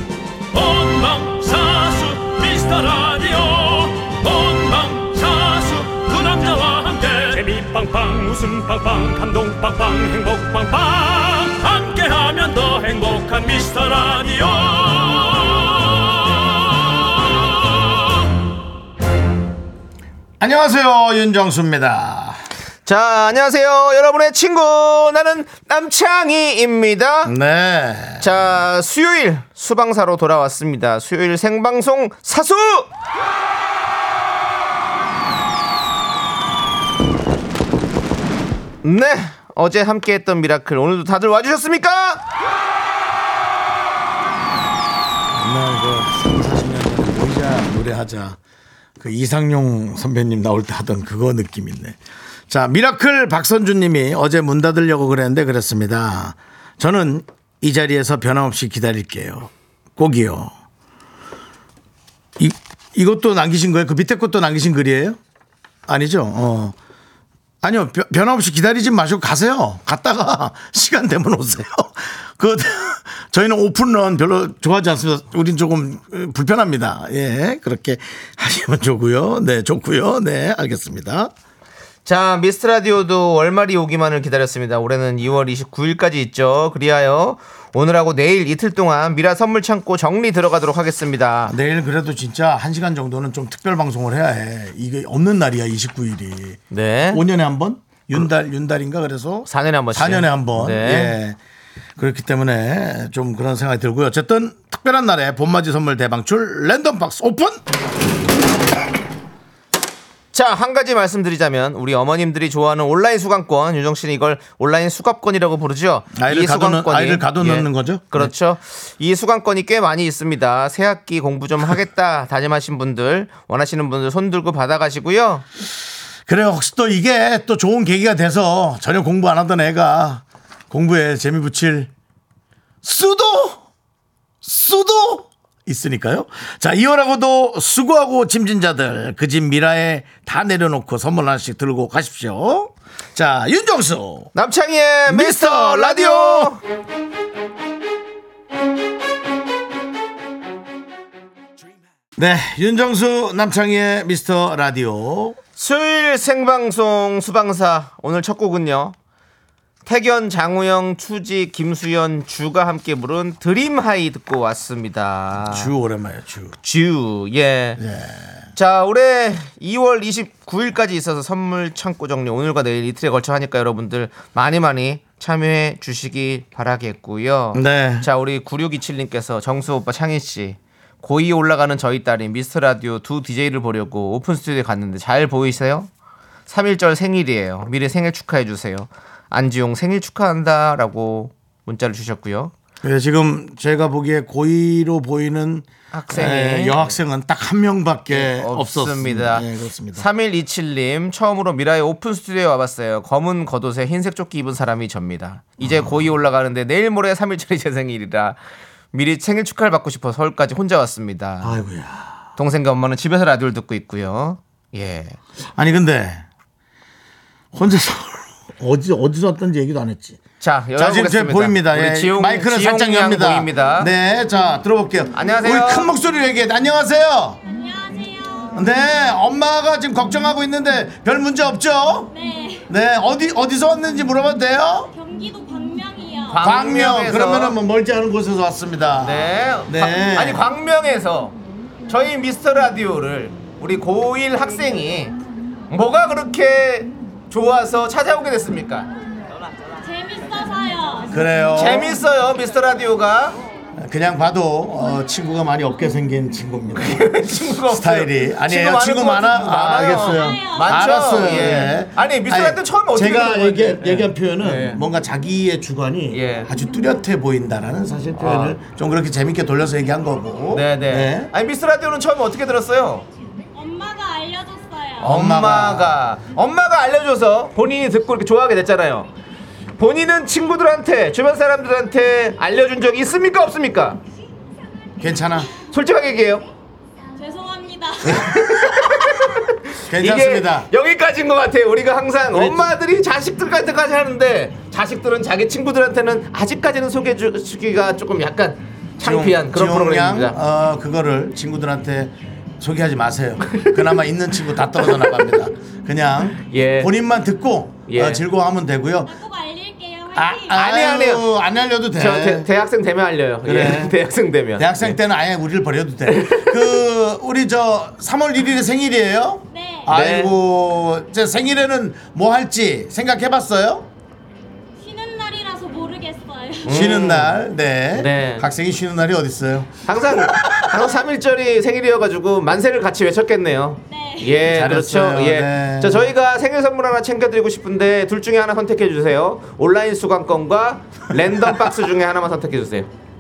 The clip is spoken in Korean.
본방사수 미스터 라디오 본방사수 그 남자와 함께 재미 빵빵 웃음 빵빵 감동 빵빵 행복 빵빵 함께하면 더 행복한 미스터 라디오 안녕하세요 윤정수입니다. 자, 안녕하세요. 여러분의 친구. 나는 남창희입니다. 네. 자, 수요일 수방사로 돌아왔습니다. 수요일 생방송 사수! 네. 어제 함께 했던 미라클. 오늘도 다들 와주셨습니까? 옛날 그 3, 40년 모이자 노래하자 그 이상용 선배님 나올 때 하던 그거 느낌 있네. 자 미라클 박선주님이 어제 문 닫으려고 그랬는데 그랬습니다. 저는 이 자리에서 변함없이 기다릴게요. 꼭이요. 이 이것도 남기신 거예요? 그 밑에 것도 남기신 글이에요? 아니죠. 어. 아니요, 변- 변함없이 기다리지 마시고 가세요. 갔다가 시간 되면 오세요. 그, 저희는 오픈런 별로 좋아하지 않습니다. 우린 조금 어, 불편합니다. 예, 그렇게 하시면 좋고요. 네, 좋고요. 네, 알겠습니다. 자, 미스트라디오도 월말이 오기만을 기다렸습니다. 올해는 2월 29일까지 있죠. 그리하여 오늘하고 내일 이틀 동안 미라 선물 창고 정리 들어가도록 하겠습니다. 내일 그래도 진짜 한 시간 정도는 좀 특별 방송을 해야 해. 이게 없는 날이야, 29일이. 네. 5년에 한 번? 윤달, 윤달인가 그래서? 4년에 한 번씩. 4년에 한 번. 네. 예. 그렇기 때문에 좀 그런 생각이 들고요. 어쨌든 특별한 날에 봄맞이 선물 대방출 랜덤 박스 오픈! 자, 한 가지 말씀드리자면 우리 어머님들이 좋아하는 온라인 수강권 유정 씨는 이걸 온라인 수강권이라고 부르죠. 아이를 가둬놓- 아이를 가둬놓는 거죠? 네. 그렇죠. 이 수강권이 꽤 많이 있습니다. 새 학기 공부 좀 하겠다 다짐하신 분들, 원하시는 분들 손 들고 받아 가시고요. 그래요. 혹시 또 이게 또 좋은 계기가 돼서 전혀 공부 안 하던 애가 공부에 재미 붙일 수도 수도 있으니까요. 자, 이월하고도 수고하고 짐진자들 그 집 미라에 다 내려놓고 선물 하나씩 들고 가십시오. 자, 윤정수. 남창희의 미스터 라디오. 네, 윤정수 남창희의 미스터 라디오. 수요일 생방송 수방사 오늘 첫 곡은요. 태견, 장우영, 추지, 김수현, 주가 함께 부른 드림하이 듣고 왔습니다. 주 오랜만이에요, 주. 주, 예. 자, 올해 2월 29일까지 있어서 선물 창고 정리 오늘과 내일 이틀에 걸쳐 하니까 여러분들 많이 많이 참여해 주시기 바라겠고요. 네. 자, 우리 9627님께서 정수 오빠 창희 씨 고이 올라가는 저희 딸이 미스터 라디오 두 DJ를 보려고 오픈 스튜디오에 갔는데 잘 보이세요? 3일절 생일이에요. 미리 생일 축하해 주세요. 안지용 생일 축하한다라고 문자를 주셨고요. 네, 지금 제가 보기에 고의로 보이는 학생이- 예, 에, 여학생은 딱 한 명밖에 없었습니다. 없습니다. 네, 그렇습니다. 3127님 처음으로 미라의 오픈 스튜디오에 와봤어요. 검은 겉옷에 흰색 조끼 입은 사람이 접니다. 아. 이제 고이 올라가는데 내일 모레 3일절이 제 생일이라 미리 생일 축하를 받고 싶어 서울까지 혼자 왔습니다. 아이고야. 동생과 엄마는 집에서 라디오를 듣고 있고요. 예. 아니 근데 혼자서 어디 어디서 왔던지 얘기도 안 했지. 자, 자 지금 제 열어보겠습니다. 보입니다. 우리 예, 지용, 마이크는 지용 살짝 양 엽니다. 보입니다. 네, 자 들어볼게요. 안녕하세요. 우리 큰 목소리로 얘기해. 안녕하세요. 안녕하세요. 네, 엄마가 지금 걱정하고 있는데 별 문제 없죠? 네, 네, 어디 어디서 왔는지 물어봐도 돼요? 경기도 광명이요. 광명. 광명에서. 그러면은 뭐 멀지 않은 곳에서 왔습니다. 네. 네. 광- 아니 광명에서 저희 미스터 라디오를 우리 고1 학생이 뭐가 그렇게 좋아서 찾아오게 됐습니까? 재밌어서요. 그래요. 재밌어요 미스터 라디오가 그냥 봐도 어, 친구가 많이 없게 생긴 친구입니다. 친구가 없어요. 스타일이 아니에요. 많을 친구 것 많아? 같은데 아, 많아요. 알겠어요. 많죠. 알았어요. 예. 예. 아니 미스터 라디오 처음에 어떻게 제가 들어본 얘기, 건지. 예. 얘기한 표현은 예. 뭔가 자기의 주관이 예. 아. 아주 뚜렷해 보인다라는 사실 표현을 좀 그렇게 재밌게 돌려서 얘기한 거고. 네네. 아니 미스터 라디오는 처음에 어떻게 들었어요? 엄마가 알려줬어요. 엄마가. 엄마가 엄마가 알려줘서 본인이 듣고 이렇게 좋아하게 됐잖아요. 본인은 친구들한테 주변 사람들한테 알려준 적이 있습니까 없습니까? 괜찮아. 솔직하게 얘기해요. 죄송합니다. 괜찮습니다. 이게 여기까지인 것 같아요. 우리가 항상 엄마들이 자식들한테까지 하는데 자식들은 자기 친구들한테는 아직까지는 소개해주기가 조금 약간 창피한 그런 지용 양, 프로그램입니다. 어, 그거를 친구들한테 소개하지 마세요. 그나마 있는 친구 다 떨어져 나갑니다. 그냥 예. 본인만 듣고 예. 어, 즐거워하면 되고요. 꼭 알릴게요. 아, 화이팅! 아니, 아니에요. 아유, 안 알려도 돼. 저 대, 대학생 되면 알려요. 네. 그래. 예, 대학생 되면. 대학생 때는 아예 우리를 버려도 돼. 그 우리 저 3월 1일이 생일이에요? 네. 아이고, 제 생일에는 뭐 할지 생각해 봤어요? 쉬는 날이라서 모르겠어요. 쉬는 날. 네. 음. 네. 학생이 쉬는 날이 어디 있어요? 항상 항상 3일절이 생일이어가지고 만세를 같이 외쳤겠네요. 네. 예, 잘했어요. 그렇죠. 예. 네. 자, 저희가 생일 선물 하나 챙겨드리고 싶은데 둘 중에 하나 선택해 주세요. 온라인 수강권과 랜덤 박스 중에 하나만 선택해 주세요.